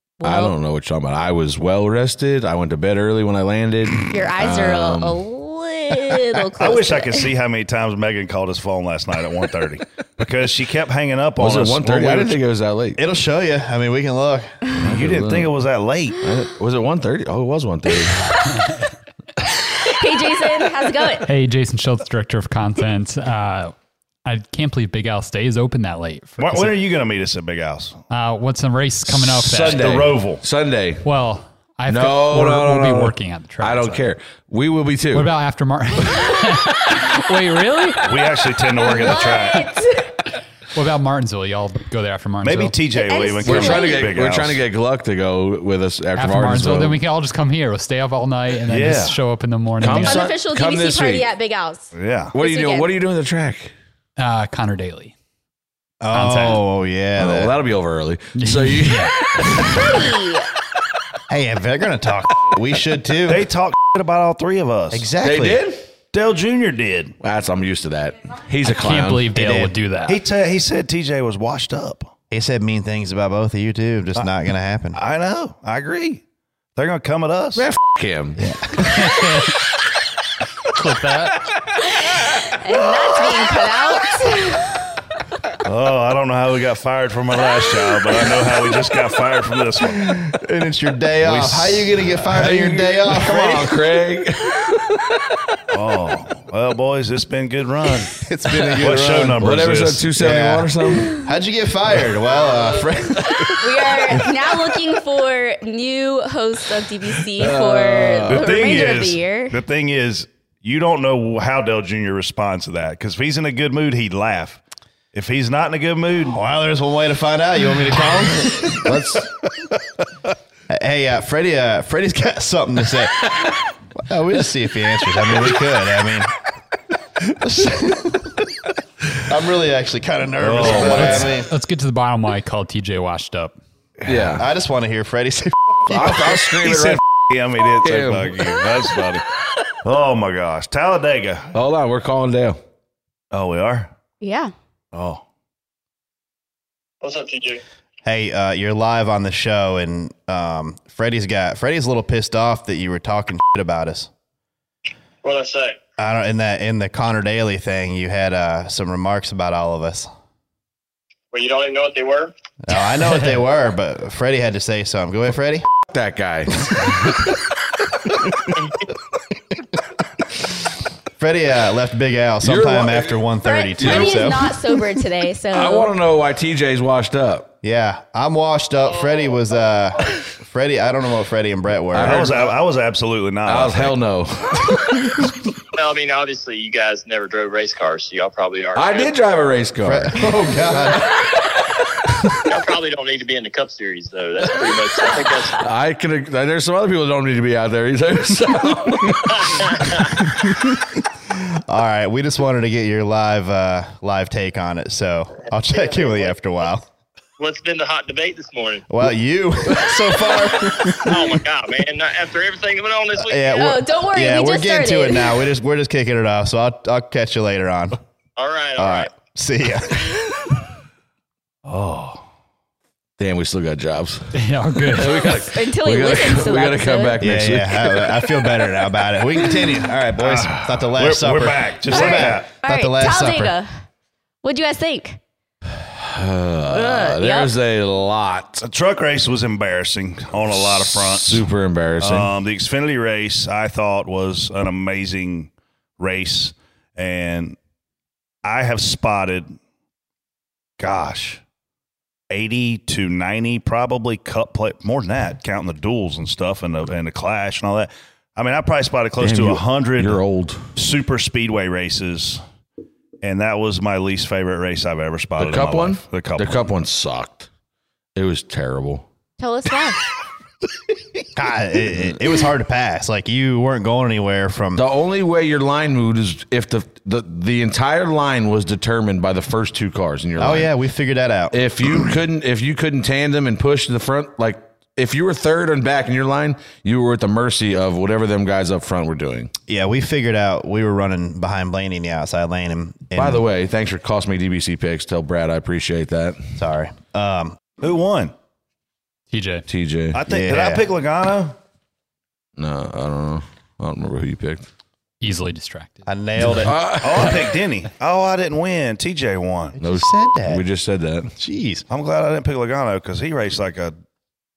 I don't know what you're talking about. I was well rested. I went to bed early when I landed. Your eyes are a, a little close. I wish I could see how many times Megan called his phone last night at 1.30 because she kept hanging up Was on it us. one when thirty? we I didn't think it was that late. It'll show you. I mean, we can look. you didn't think it was that late. Was it one thirty? Oh, it was one thirty. Hey Jason, how's it going? Hey, Jason Schultz, director of content. Uh, I can't believe Big Al stays open that late. For When, when are you going to meet us at Big House? uh, what's some race coming up? That, Sunday. The Roval. Sunday. Well, I have No, to, we'll, no, no, we'll no. be working at the track. I don't so- care. We will be too. What about after March? Wait, really? We actually tend to work at the track. What about Martinsville? Y'all go there after Martinsville? Maybe TJ will It's even too We're come trying to to get Big we're trying to get Gluck to go with us after, after Martinsville. Martinsville, then we can all just come here. We'll stay up all night and then Yeah. just show up in the morning. Come Yeah. Unofficial come DBC this party week. at Big Al's. Yeah. what are you this doing? weekend. What are you doing the track? Uh, Conor Daly. Oh, yeah. Oh, that- well, that'll be over early. So you, Hey, hey, if they're going to talk, we should too. They talk about all three of us. exactly. they did. Dale Jr. did. That's I'm used to that. He's a clown. I can't believe Dale did. would do that. He ta- he said TJ was washed up. He said mean things about both of you too. Just not going to happen. I know. I agree. They're gonna come at us. Man, f- him. Clip that. and that's being cut out. Oh, I don't know how we got fired from our last job, but I know how we just got fired from this one. and it's your day off. How are you going to get fired on your day off? Come on, Craig. Oh, well, boys, it's been a good run. It's been a good What show number What is episode this? two seventy one Yeah. or something? How'd you get fired? Well, uh, Fred, We are now looking for new hosts of DBC Uh, for the, The thing remainder of the year. the thing is, you don't know how Dale Jr. responds to that because if he's in a good mood, he'd laugh. If he's not in a good mood, well, there's one way to find out. You want me to call him? Let's. hey, uh, Freddie, uh, Freddie's got something to say. Well, we'll just see if he answers. I mean, we could. I mean, I'm really actually kind of nervous. Oh, but, let's- I mean, Let's get to the bottom why I called TJ washed up. Yeah. I just want to hear Freddie say. I'll, I'll scream he it said, right. "F- him. He did say fuck you. That's funny. Oh my gosh, Talladega. Hold on, we're calling Dale. Oh, we are. yeah. Oh, What's up, TJ? Hey, uh, you're live on the show, and um, Freddie's got Freddie's a little pissed off that you were talking shit about us. What'd I say? I don't in that in the Conor Daly thing. You had uh, some remarks about all of us. Well, you don't even know what they were? Oh, I know what they were, but Freddie had to say something. Go ahead, Freddie. F- that guy. Freddie uh, left Big Al sometime You're- after 1.30 too. Freddie so. is not sober today, so I want to know why TJ's washed up. yeah, I'm washed up. Freddie was uh, Freddie. I don't know what Freddie and Brett were. I was. I was absolutely not. I was hell no. Well, I mean, obviously, you guys never drove race cars, so y'all probably are. I did drive a race car. Fre- oh God! Y'all probably don't need to be in the Cup Series, though. That's pretty much. I think that's. I can. There's some other people that don't need to be out there either. So. All right, we just wanted to get your live uh, live take on it. So I'll check in with you after a while. What's been the hot debate this morning? Well, you so far. Oh my God, man! Not after everything that went on this week. Yeah, Oh, don't worry, Yeah, we are just getting to it now. We just we're just kicking it off. So I'll I'll catch you later on. All right, All right, see ya. Damn, we still got jobs. Yeah, we're good. until We he gotta, listens to we gotta come back Yeah, next week. yeah. I, I feel better now about it. We can continue. All right, boys. It's not the last We're, supper. we're back, just All like right. that. All Not right, the last supper. Talladega. What'd you guys think? Uh, there's a lot. The truck race was embarrassing on a lot of fronts. Super embarrassing. Um, the Xfinity race, I thought, was an amazing race, and I have spotted, gosh, eighty to ninety, probably cup play more than that, counting the duels and stuff, and the and the clash and all that. I mean, I probably spotted close Damn, to you- a hundred You're old. super speedway races, and that was my least favorite race I've ever spotted. The in cup my one. life. the cup, The one. cup one sucked. It was terrible. Tell us why. God, it, it, it was hard to pass. Like you weren't going anywhere from. The only way your line moved is if the the, the entire line was determined by the first two cars in your line. Oh line. yeah, we figured that out. If you couldn't if you couldn't tandem and push to the front, like if you were third and back in your line, you were at the mercy of whatever them guys up front were doing. yeah, we figured out we were running behind Blaney in the outside lane. And, and By the way, thanks for costing me DBC picks. Tell Brad I appreciate that. sorry. Um, Who won? TJ. TJ. I think did I pick Logano? no, I don't know. I don't remember who you picked. Easily distracted. I nailed it. Oh, I picked Denny. Oh, I didn't win. TJ won. No, said that. We just said that. Jeez. I'm glad I didn't pick Logano because he raced like a